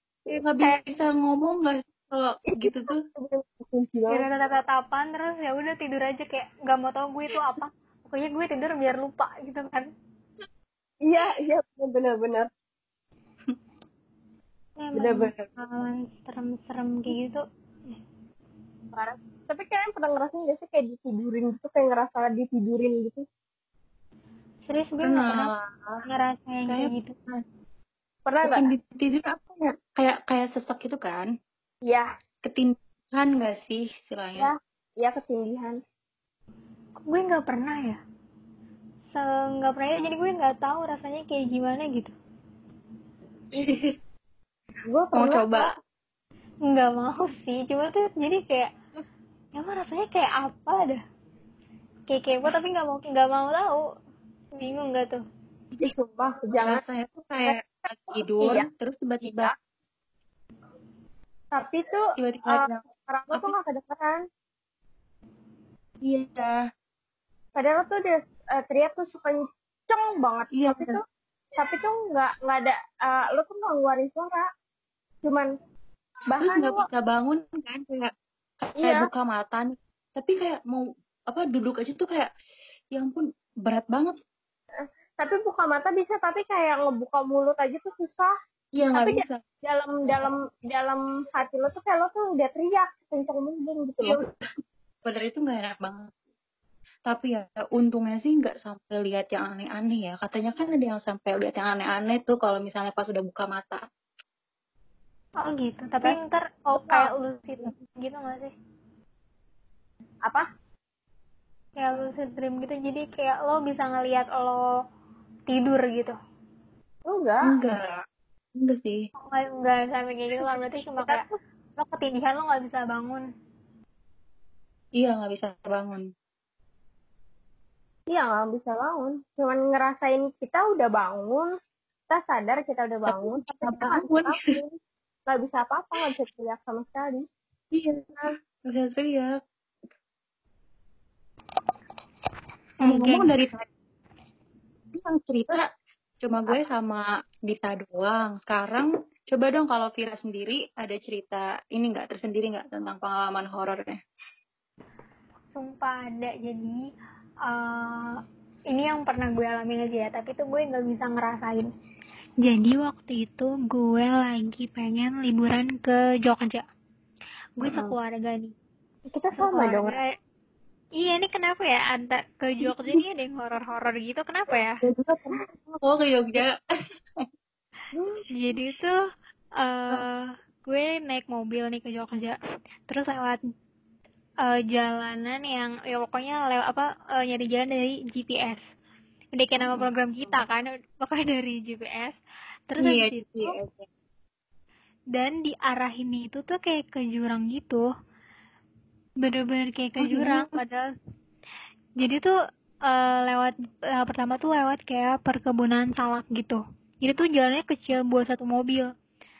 Ya, nggak bisa ngomong nggak kalau gitu tuh? Kayak udah tatapan terus ya udah tidur aja kayak nggak mau tahu gue itu apa. Pokoknya gue tidur biar lupa gitu kan. Iya iya bener ya, pengalaman serem-serem kayak gitu. Parah. Tapi kalian pernah ngerasain gak sih kayak ditidurin gitu kayak ngerasa ditidurin gitu serius gue nggak pernah. ngerasain kayak Kayak- gitu pernah nggak? tidur apa ya? Kayak kayak sesak gitu kan? Iya. Ketindihan nggak sih istilahnya? Iya. Iya ketindihan. Kok gue nggak pernah ya. Se nggak pernah ya. Jadi gue nggak tahu rasanya kayak gimana gitu. Gue mau coba? Nggak mau sih. Cuma tuh jadi kayak emang rasanya kayak apa dah? Kayak kepo tapi nggak mau nggak mau tahu bingung nggak tuh? Ih, sumpah jangan. Rasanya tuh kayak tidur Iya. terus tiba-tiba tapi tuh tiba-tiba orang lo tuh Apa? gak kedengeran. Iya. Padahal tuh dia eh, teriak tuh kenceng banget. Iya, tapi bener. tuh tapi tuh nggak nggak ada eh, lo tuh nggak ngeluarin suara. Cuman terus bahkan nggak lo bisa bangun kan kayak kayak Iya. buka mata nih. Tapi kayak mau apa duduk aja tuh kayak ya ampun berat banget tapi buka mata bisa tapi kayak ngebuka mulut aja tuh susah. Iya nggak bisa. dalam dalam dalam hati lo tuh kayak lo tuh udah teriak kenceng mungkin gitu Iya, loh. Bener itu nggak enak banget. Tapi ya untungnya sih nggak sampai lihat yang aneh-aneh ya. Katanya kan ada yang sampai lihat yang aneh-aneh tuh kalau misalnya pas udah buka mata. Oh gitu. Tapi ntar oh kayak lucid gitu nggak sih? Apa kayak lucid dream gitu. Jadi kayak lo bisa ngelihat lo tidur gitu. Enggak? Enggak. Enggak sih. Oh, nggak nggak sampai kayak gitu. Kan berarti cuma kayak lo ketindihan lo nggak bisa bangun. Iya nggak bisa bangun. Iya nggak bisa bangun. Cuman ngerasain kita udah bangun. Kita sadar kita udah bangun. Tapi kita bangun. nggak bisa apa-apa nggak bisa teriak sama sekali. Iya nggak bisa teriak Mungkin. ngomong dari tadi. Yang cerita cuma gue sama Dita doang. Sekarang coba dong kalau Vira sendiri ada cerita ini nggak? Tersendiri nggak tentang pengalaman horornya? Sumpah ada. Jadi eh, ini yang pernah gue alamin aja ya. Tapi tuh gue nggak bisa ngerasain. Jadi waktu itu gue lagi pengen liburan ke Jogja. Gue Hmm. sekeluarga nih. Kita sama dong iya ini kenapa ya? Ada ke Jogja nih ada yang horor-horor gitu kenapa ya? Pernah oh ke Jogja. Jadi tuh eh gue naik mobil nih ke Jogja. Terus lewat eh, jalanan yang ya pokoknya lewat apa eh, nyari jalan dari GPS udah kayak nama program kita kan pokoknya dari GPS terus iya habis itu GPS dan diarahin itu tuh kayak ke jurang gitu bener-bener kayak ke Oh, jurang padahal. Jadi tuh eh, lewat eh, pertama tuh lewat kayak perkebunan salak gitu. Jadi tuh jalannya kecil buat satu mobil.